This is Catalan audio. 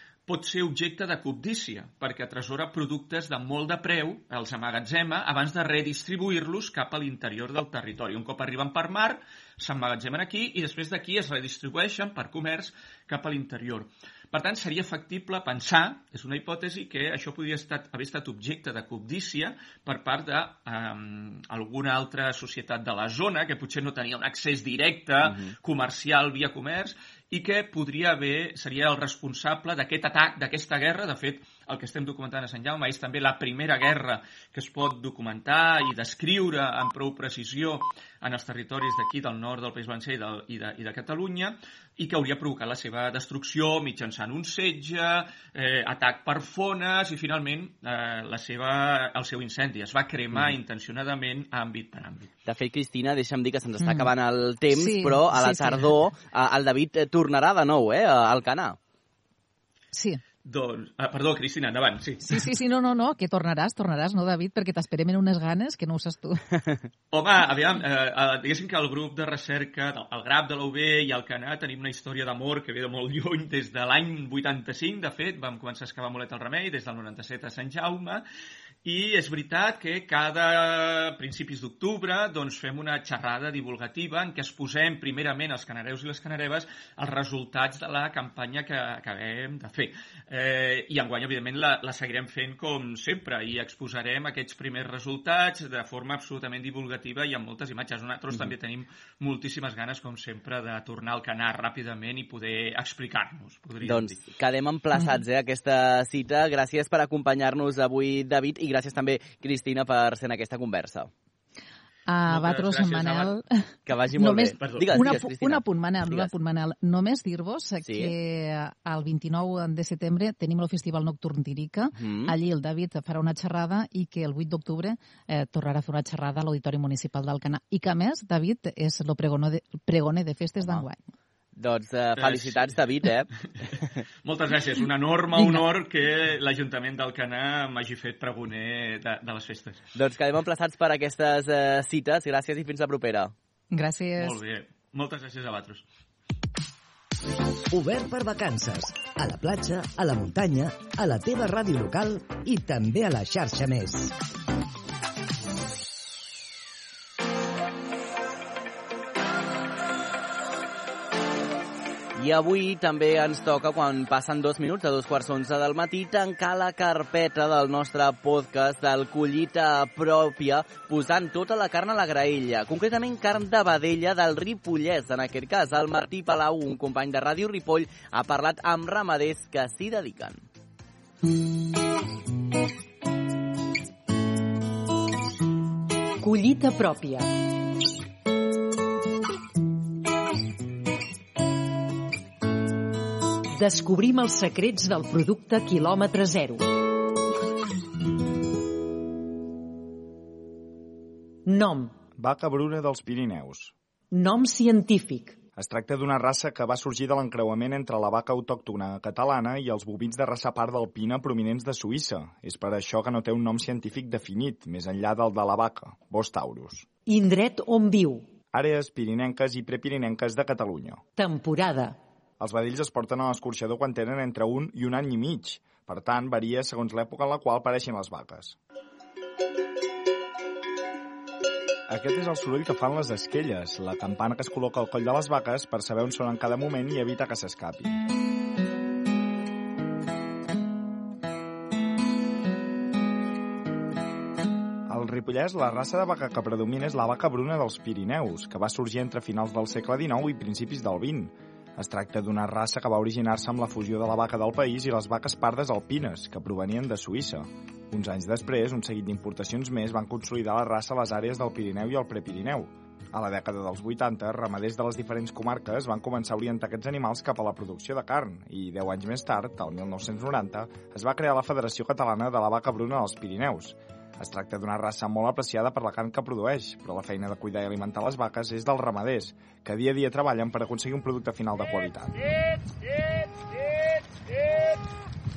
pot ser objecte de cobdícia, perquè atresora productes de molt de preu, els amagatzema, abans de redistribuir-los cap a l'interior del territori. Un cop arriben per mar, s'emmagatzemen aquí i després d'aquí es redistribueixen per comerç cap a l'interior. Per tant, seria factible pensar, és una hipòtesi, que això podria estat, haver estat objecte de cobdícia per part d'alguna um, altra societat de la zona, que potser no tenia un accés directe, uh -huh. comercial, via comerç, i que podria haver, seria el responsable d'aquest atac, d'aquesta guerra. De fet, el que estem documentant a Sant Jaume és també la primera guerra que es pot documentar i descriure amb prou precisió en els territoris d'aquí, del nord del País Valencià i, del, i, de, i de Catalunya, i que hauria provocat la seva destrucció mitjançant un setge, eh, atac per fones i finalment eh, la seva, el seu incendi. Es va cremar mm. intencionadament àmbit per àmbit. De fet, Cristina, deixa'm dir que se'ns està mm. acabant el temps, sí, però a la sí, tardor sí. el David eh, tornarà de nou eh, al Canà. Sí. Doncs, ah, perdó, Cristina, endavant, sí. Sí, sí, sí, no, no, no, que tornaràs, tornaràs, no, David? Perquè t'esperem en unes ganes que no ho saps tu. Home, aviam, eh, eh, diguéssim que el grup de recerca, el GRAP de l'UB i el CANA tenim una història d'amor que ve de molt lluny, des de l'any 85, de fet, vam començar a excavar Molet al Remei, des del 97 a Sant Jaume, i és veritat que cada principis d'octubre doncs, fem una xerrada divulgativa en què es posem primerament els canareus i les canareves els resultats de la campanya que acabem de fer. Eh, I enguany, evidentment, la, la seguirem fent com sempre i exposarem aquests primers resultats de forma absolutament divulgativa i amb moltes imatges. Nosaltres mm -hmm. també tenim moltíssimes ganes, com sempre, de tornar al canal ràpidament i poder explicar-nos. Doncs dir. quedem emplaçats eh, aquesta cita. Gràcies per acompanyar-nos avui, David, i gràcies també, Cristina, per ser en aquesta conversa. A Batros, Manel... Que vagi molt Només, bé. Digues, una, digues, un apunt, Manel, digues. un apunt, Manel. Només dir-vos sí. que el 29 de setembre tenim el Festival Nocturn d'Irica. Mm. Allí el David farà una xerrada i que el 8 d'octubre eh, tornarà a fer una xerrada a l'Auditori Municipal d'Alcanar. I que, a més, David és el pregoner de, pregoner de festes d'enguany. Doncs uh, felicitats, David, eh? Moltes gràcies. Un enorme honor que l'Ajuntament d'Alcanar m'hagi fet pregoner de, de les festes. Doncs quedem emplaçats per aquestes uh, cites. Gràcies i fins la propera. Gràcies. Molt bé. Moltes gràcies a vosaltres. Obert per vacances. A la platja, a la muntanya, a la teva ràdio local i també a la xarxa més. I avui també ens toca, quan passen dos minuts a dos quarts onze del matí, tancar la carpeta del nostre podcast del Collita Pròpia, posant tota la carn a la graella. Concretament, carn de vedella del Ripollès. En aquest cas, el Martí Palau, un company de Ràdio Ripoll, ha parlat amb ramaders que s'hi dediquen. Collita pròpia. Descobrim els secrets del producte quilòmetre zero. Nom. Vaca bruna dels Pirineus. Nom científic. Es tracta d'una raça que va sorgir de l'encreuament entre la vaca autòctona catalana i els bovins de raça part d'alpina prominents de Suïssa. És per això que no té un nom científic definit, més enllà del de la vaca, Bos taurus. Indret on viu. Àrees pirinenques i prepirinenques de Catalunya. Temporada. Els vedells es porten a l'escorxador quan tenen entre un i un any i mig. Per tant, varia segons l'època en la qual apareixen les vaques. Aquest és el soroll que fan les esquelles, la campana que es col·loca al coll de les vaques per saber on són en cada moment i evitar que s'escapi. Al Ripollès, la raça de vaca que predomina és la vaca bruna dels Pirineus, que va sorgir entre finals del segle XIX i principis del XX. Es tracta d'una raça que va originar-se amb la fusió de la vaca del país i les vaques pardes alpines, que provenien de Suïssa. Uns anys després, un seguit d'importacions més van consolidar la raça a les àrees del Pirineu i el Prepirineu. A la dècada dels 80, ramaders de les diferents comarques van començar a orientar aquests animals cap a la producció de carn i, 10 anys més tard, el 1990, es va crear la Federació Catalana de la Vaca Bruna dels Pirineus. Es tracta d'una raça molt apreciada per la carn que produeix, però la feina de cuidar i alimentar les vaques és dels ramaders, que dia a dia treballen per aconseguir un producte final de qualitat.